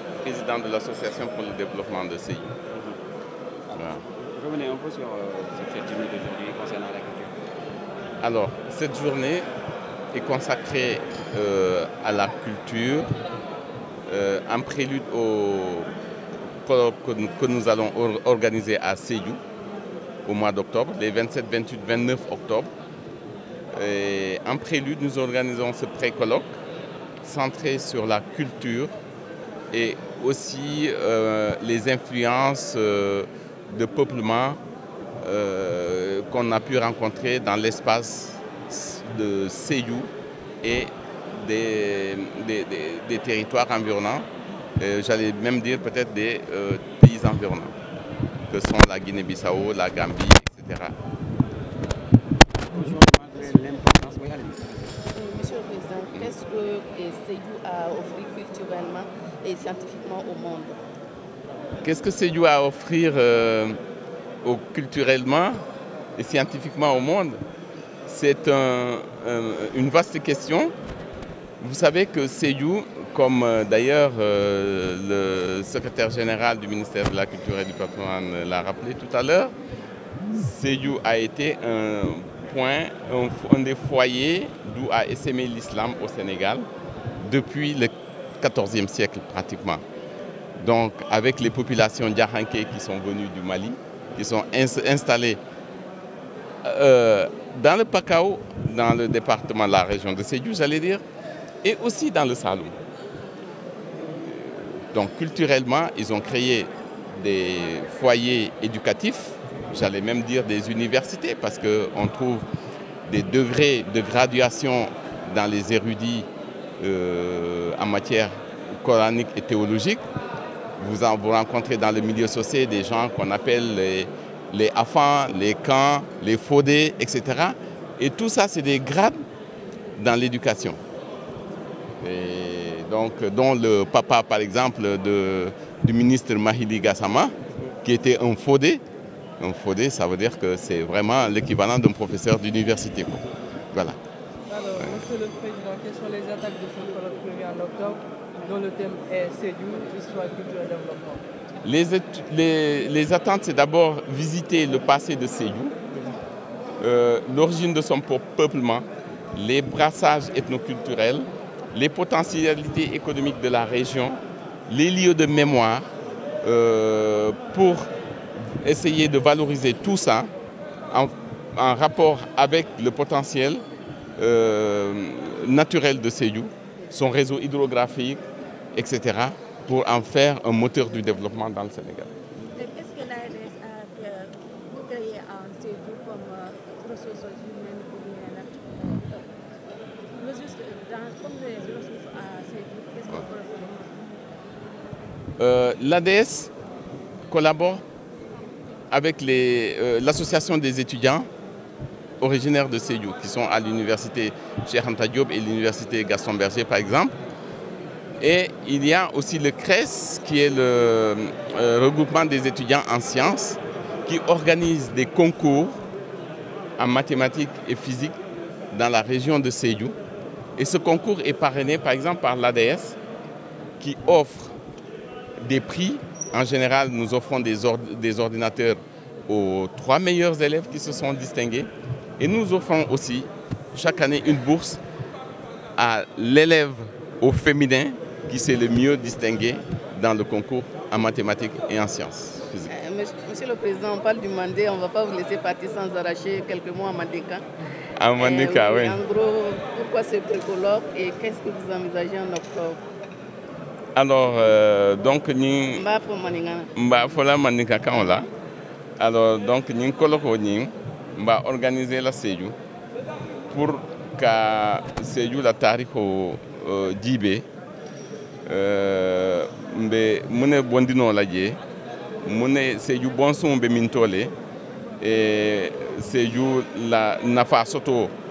président de l'association pour le développement de CI. Voilà. Revenez un peu sur euh, cette journée d'aujourd'hui concernant la culture. Alors, cette journée est consacrée euh, à la culture, euh, en prélude au colloque que nous, que nous allons or- organiser à Seyou au mois d'octobre, les 27, 28, 29 octobre. En prélude, nous organisons ce pré-colloque centré sur la culture et aussi euh, les influences euh, de peuplement euh, qu'on a pu rencontrer dans l'espace de Seyou et des, territoires environnants, j'allais même dire peut-être des pays environnants, que sont la Guinée-Bissau, la Gambie, etc. Aujourd'hui, malgré l'importance, oui, allez-y. Monsieur le Président, qu'est-ce que Seyou a offert culturellement et scientifiquement au monde? Qu'est-ce que Seyou a à offrir euh, au- culturellement et scientifiquement au monde? C'est un- un- une vaste question. Vous savez que Seyou, comme euh, d'ailleurs euh, le secrétaire général du ministère de la Culture et du patrimoine l'a rappelé tout à l'heure, Seyou a été un point, un, des foyers d'où a essaimé l'islam au Sénégal depuis le XIVe siècle pratiquement. Donc avec les populations diakhanké qui sont venues du Mali, qui sont ins- installées euh, dans le Pakao, dans le département de la région de Sédhiou, j'allais dire, et aussi dans le Saloum. Donc culturellement, ils ont créé des foyers éducatifs, j'allais même dire des universités, parce qu'on trouve des degrés de graduation dans les érudits euh, en matière coranique et théologique. Vous, vous rencontrez dans le milieu social des gens qu'on appelle les, les afans, les camps, les faudés, etc. Et tout ça, c'est des grades dans l'éducation. Et donc, dont le papa, par exemple, de, du ministre Mahili Gassama, qui était un faudé. Un faudé, ça veut dire que c'est vraiment l'équivalent d'un professeur d'université. Voilà. Alors, Monsieur le Président, quelles sont les attaques de ce colloque en octobre dont le thème est Sédhiou, histoire, culture et développement Les, étu- les- les attentes, c'est d'abord visiter le passé de Seyou, euh, l'origine de son peu- peuplement, les brassages ethnoculturels, les potentialités économiques de la région, les lieux de mémoire, euh, pour essayer de valoriser tout ça en, rapport avec le potentiel euh, naturel de Seyou, son réseau hydrographique, etc., pour en faire un moteur du développement dans le Sénégal. Qu'est-ce que l'ARS a euh, créé en Sédhiou comme euh, ressources humaines ou bien euh, ressources dans, comme les ressources à Sédhiou Qu'est-ce qu'on peut faire Euh, L'ADS collabore avec euh, l'association des étudiants originaires de Seyou, qui sont à l'université Cheikh Diop et l'université Gaston Berger, par exemple. Et il y a aussi le CRES, qui est le euh, regroupement des étudiants en sciences, qui organise des concours en mathématiques et physique dans la région de Seyou. Et ce concours est parrainé, par exemple, par l'ADS, qui offre des prix. En général, nous offrons des, ord- des ordinateurs aux trois meilleurs élèves qui se sont distingués. Et nous offrons aussi chaque année une bourse à l'élève au féminin qui s'est le mieux distingué dans le concours en mathématiques et en sciences physiques. Euh, Monsieur le Président, on parle du Mandé, on ne va pas vous laisser partir sans arracher quelques mots à Mandéka. À Euh, oui. En gros, pourquoi ce précolloque et qu'est-ce que vous envisagez en octobre? Alors, euh, donc, nous, Mba pour Maningana. mba fola manika alors donc organiser la Sédhiou pour ka Sédhiou la tariko euh, jibe euh, mbe mune bondino la je mune Sédhiou bon sum be min tole e Sédhiou la nafa soto